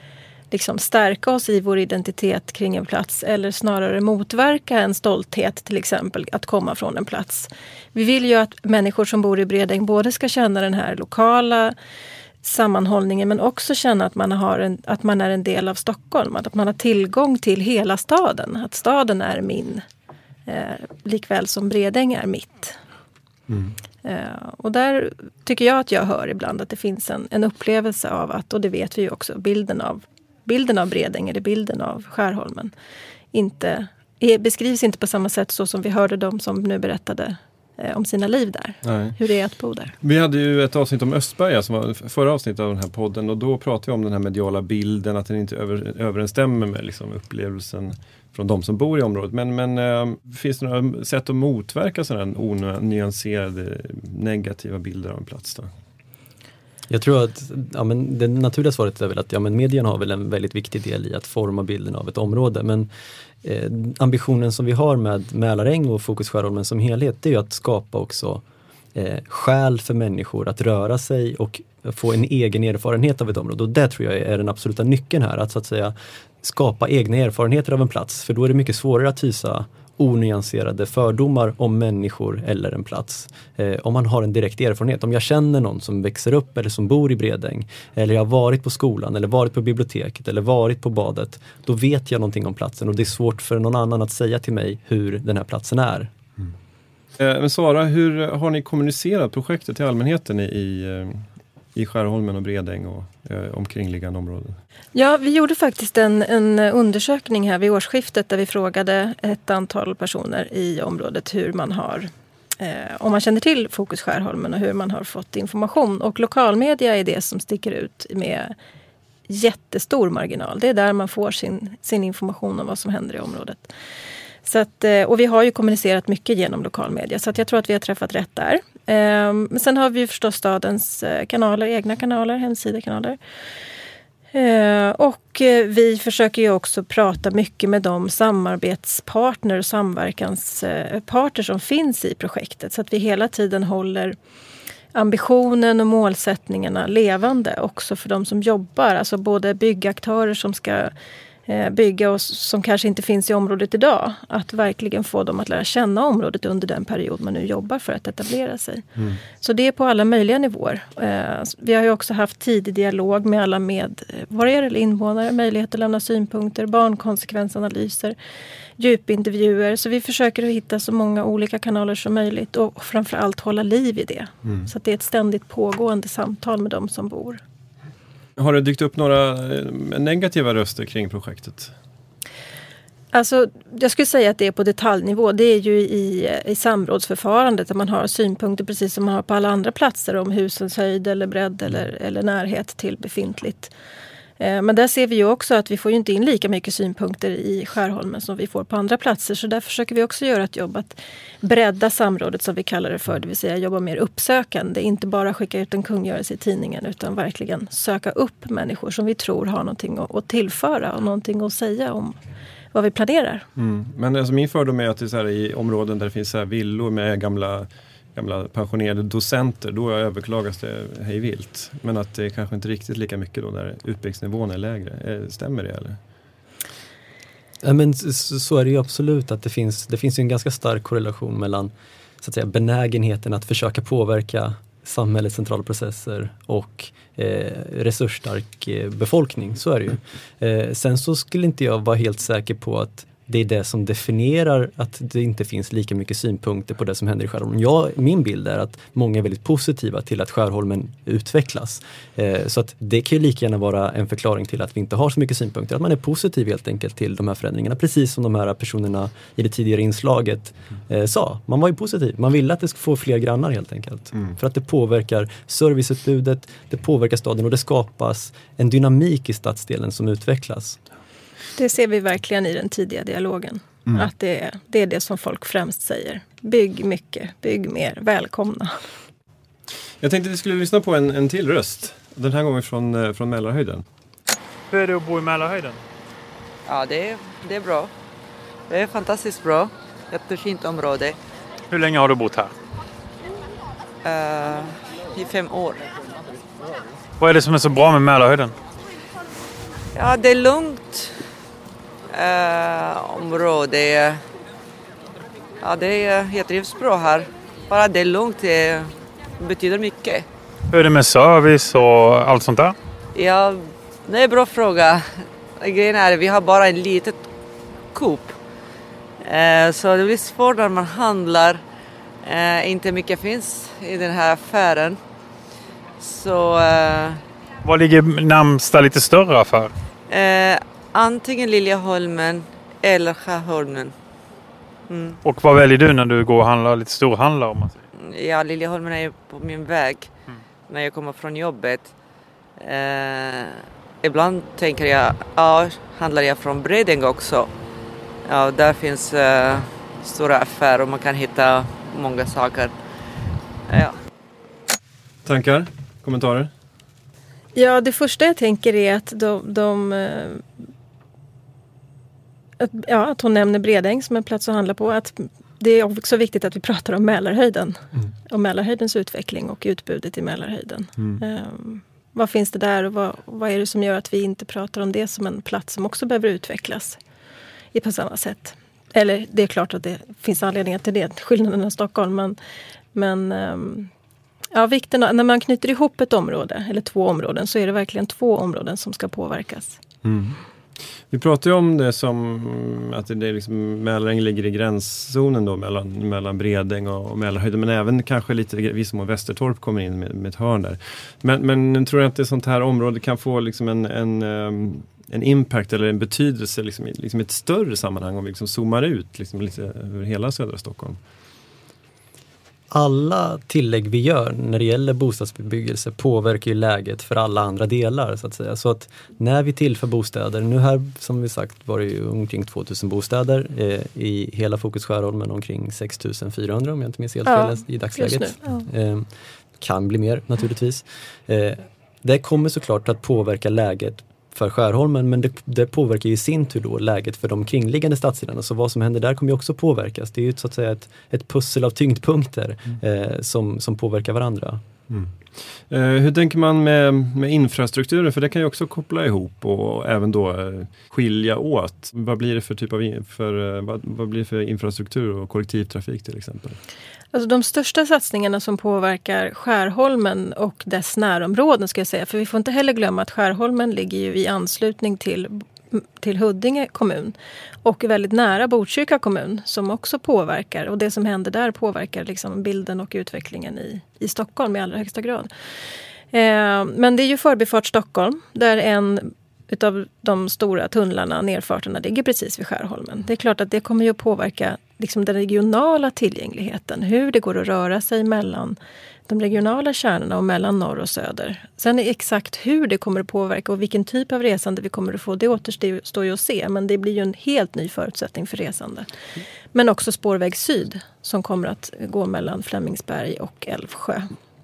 liksom stärka oss i vår identitet kring en plats eller snarare motverka en stolthet till exempel att komma från en plats. Vi vill ju att människor som bor i Bredäng både ska känna den här lokala sammanhållningen men också känna att man, har en, att man är en del av Stockholm. Att man har tillgång till hela staden. Att staden är min. Eh, likväl som Bredäng är mitt. Mm. Eh, och där tycker jag att jag hör ibland att det finns en, en upplevelse av att, och det vet vi ju också, bilden av bilden av Bredäng eller bilden av Skärholmen inte, är, beskrivs inte på samma sätt så som vi hörde de som nu berättade eh, om sina liv där. Nej. Hur det är att bo där. Vi hade ju ett avsnitt om Östberga som var förra avsnittet av den här podden och då pratade vi om den här mediala bilden, att den inte över, överensstämmer med liksom, upplevelsen från de som bor i området. Men, men äh, finns det några sätt att motverka sådana onyanserade negativa bilder av en plats? Då? Jag tror att ja, men det naturliga svaret är väl att ja, men medierna har väl en väldigt viktig del i att forma bilden av ett område. Men eh, ambitionen som vi har med Mälaräng och Fokus Skärholmen som helhet, det är ju att skapa också eh, skäl för människor att röra sig och få en egen erfarenhet av ett område. Och det tror jag är den absoluta nyckeln här, att så att säga skapa egna erfarenheter av en plats. För då är det mycket svårare att hysa onyanserade fördomar om människor eller en plats. Eh, om man har en direkt erfarenhet. Om jag känner någon som växer upp eller som bor i Bredäng eller jag har varit på skolan eller varit på biblioteket eller varit på badet. Då vet jag någonting om platsen och det är svårt för någon annan att säga till mig hur den här platsen är. Mm. Eh, men Sara, hur har ni kommunicerat projektet till allmänheten i, i, eh, i Skärholmen och Bredäng och eh, omkringliggande områden? Ja, vi gjorde faktiskt en, en undersökning här vid årsskiftet där vi frågade ett antal personer i området hur man har eh, om man känner till Fokus Skärholmen och hur man har fått information. Och lokalmedia är det som sticker ut med jättestor marginal. Det är där man får sin, sin information om vad som händer i området. Så att, eh, och vi har ju kommunicerat mycket genom lokalmedia så att jag tror att vi har träffat rätt där. Ehm, men sen har vi ju förstås stadens eh, kanaler, egna kanaler, hemsidekanaler. Ehm, och eh, vi försöker ju också prata mycket med de samarbetspartner och samverkanspartner eh, som finns i projektet så att vi hela tiden håller ambitionen och målsättningarna levande också för de som jobbar. Alltså både byggaktörer som ska bygga och som kanske inte finns i området idag. Att verkligen få dem att lära känna området under den period man nu jobbar för att etablera sig. Mm. Så det är på alla möjliga nivåer. Eh, vi har ju också haft tidig dialog med alla medborgare eller invånare. Möjlighet att lämna synpunkter, barnkonsekvensanalyser, djupintervjuer. Så vi försöker att hitta så många olika kanaler som möjligt och framförallt hålla liv i det. Mm. Så att det är ett ständigt pågående samtal med de som bor. Har det dykt upp några eh, negativa röster kring projektet? Alltså, jag skulle säga att det är på detaljnivå. Det är ju i, i samrådsförfarandet där man har synpunkter precis som man har på alla andra platser om husens höjd eller bredd eller, eller närhet till befintligt Eh, Eh, men där ser vi ju också att vi får inte in lika mycket synpunkter i Skärholmen som vi får på andra platser. Så där försöker vi också göra ett jobb att bredda samrådet som vi kallar det för. Det vill säga jobba mer uppsökande. Inte bara skicka ut en kungörelse i tidningen utan verkligen söka upp människor som vi tror har någonting att tillföra och någonting att säga om vad vi planerar. Mm. Men alltså min fördom är att det är så här, i områden där det finns så här villor med gamla gamla pensionerade docenter, då överklagas det hej vilt. Men att det är kanske inte riktigt lika mycket då när utbildningsnivån är lägre. Eh, stämmer det eller? Ja, men så är det ju absolut att det finns, det finns en ganska stark korrelation mellan så att säga, benägenheten att försöka påverka samhällets centrala processer och eh, resursstark eh, befolkning. Så är det ju. Eh, sen så skulle inte jag vara helt säker på att det är det som definierar att det inte finns lika mycket synpunkter på det som händer i Skärholmen. Jag, min bild är att många är väldigt positiva till att Skärholmen utvecklas. Eh, så att det kan ju lika gärna vara en förklaring till att vi inte har så mycket synpunkter. Att man är positiv helt enkelt till de här förändringarna. Precis som de här personerna i det tidigare inslaget eh, sa. Man var ju positiv. Man ville att det ska få fler grannar helt enkelt. Mm. För att det påverkar serviceutbudet, det påverkar staden och det skapas en dynamik i stadsdelen som utvecklas. Det ser vi verkligen i den tidiga dialogen. Mm. Att det är, det är det som folk främst säger. Bygg mycket, bygg mer, välkomna. Jag tänkte att vi skulle lyssna på en, en till röst. Den här gången från, eh, från Mälarhöjden. Hur är det att bo i Mälarhöjden? Ja, det är, det är bra. Det är fantastiskt bra. Jättefint område. Hur länge har du bott här? Uh, I fem år. Vad är det som är så bra med Mälarhöjden? Ja, det är lugnt eh, område. Ja, det är, jag trivs bra här. Bara det är lugnt det betyder mycket. Hur är det med service och allt sånt där? Ja, det är en bra fråga. Grejen är vi har bara en litet Coop. Eh, så det blir svårt när man handlar. Eh, inte mycket finns i den här affären. Så... Eh, Var ligger närmsta lite större affär? Antingen Liljeholmen eller Skärholmen. Mm. Och vad väljer du när du går och handlar, lite storhandlar om man säger? Ja, Liljeholmen är ju på min väg mm. när jag kommer från jobbet. Eh, ibland tänker jag, ja, handlar jag från Bredäng också? Ja, där finns eh, stora affärer och man kan hitta många saker. Ja. Tankar? Kommentarer? Ja, det första jag tänker är att de, de eh, att, ja, att hon nämner Bredäng som en plats att handla på. Att det är också viktigt att vi pratar om Mälarhöjden. Mm. Om Mälarhöjdens utveckling och utbudet i Mälarhöjden. Mm. Um, vad finns det där och vad, vad, är det som gör att vi inte pratar om det som en plats som också behöver utvecklas i på samma sätt? Eller det är klart att det finns anledningar till det, skillnaden i Stockholm. Men, men um, Ja, vikten av, när man knyter ihop ett område, eller två områden, så är det verkligen två områden som ska påverkas. Mm. Vi pratar ju om det som att det är liksom, Mälaräng ligger i gränszonen då mellan, mellan Bredäng och, och Mälarhöjden men även kanske lite viss mån Västertorp kommer in med, med ett hörn där. Men, men tror jag att ett sånt här område kan få liksom en, en, um, en impact eller en betydelse liksom, liksom ett större sammanhang om vi liksom zoomar ut liksom lite över hela södra Stockholm? Alla tillägg vi gör när det gäller bostadsbebyggelse påverkar ju läget för alla andra delar så att säga. Så att när vi tillför bostäder, nu här som vi sagt var det ju omkring 2000 bostäder eh, i hela Fokus Skärholmen omkring 6400 om jag inte minns helt fel ja, i dagsläget. Ja. Eh, kan bli mer naturligtvis. Eh, det kommer såklart att påverka läget för Skärholmen men det, det, påverkar i sin tur då läget för de kringliggande stadsdelarna. Så vad som händer där kommer ju också påverkas. Det är ju så att säga ett, ett pussel av tyngdpunkter mm. eh, som, som påverkar varandra. Mm. Eh, hur tänker man med, med infrastrukturen? För det kan ju också koppla ihop och även då eh, skilja åt. Vad blir det för typ av för, eh, vad, vad blir för infrastruktur och kollektivtrafik till exempel? Alltså de största satsningarna som påverkar Skärholmen och dess närområden ska jag säga. För vi får inte heller glömma att Skärholmen ligger ju i anslutning till, till Huddinge kommun och väldigt nära Botkyrka kommun som också påverkar. Och det som händer där påverkar liksom bilden och utvecklingen i, i Stockholm i allra högsta grad. Eh, men det är ju Förbifart Stockholm där en utav de stora tunnlarna, nerfarterna, ligger precis vid Skärholmen. Det är klart att det kommer ju att påverka liksom den regionala tillgängligheten. Hur det går att röra sig mellan de regionala kärnorna och mellan norr och söder. Sen är exakt hur det kommer att påverka och vilken typ av resande vi kommer att få, det återstår ju att se. Men det blir ju en helt ny förutsättning för resande. Men också spårväg syd som kommer att gå mellan Flemingsberg och Älvsjö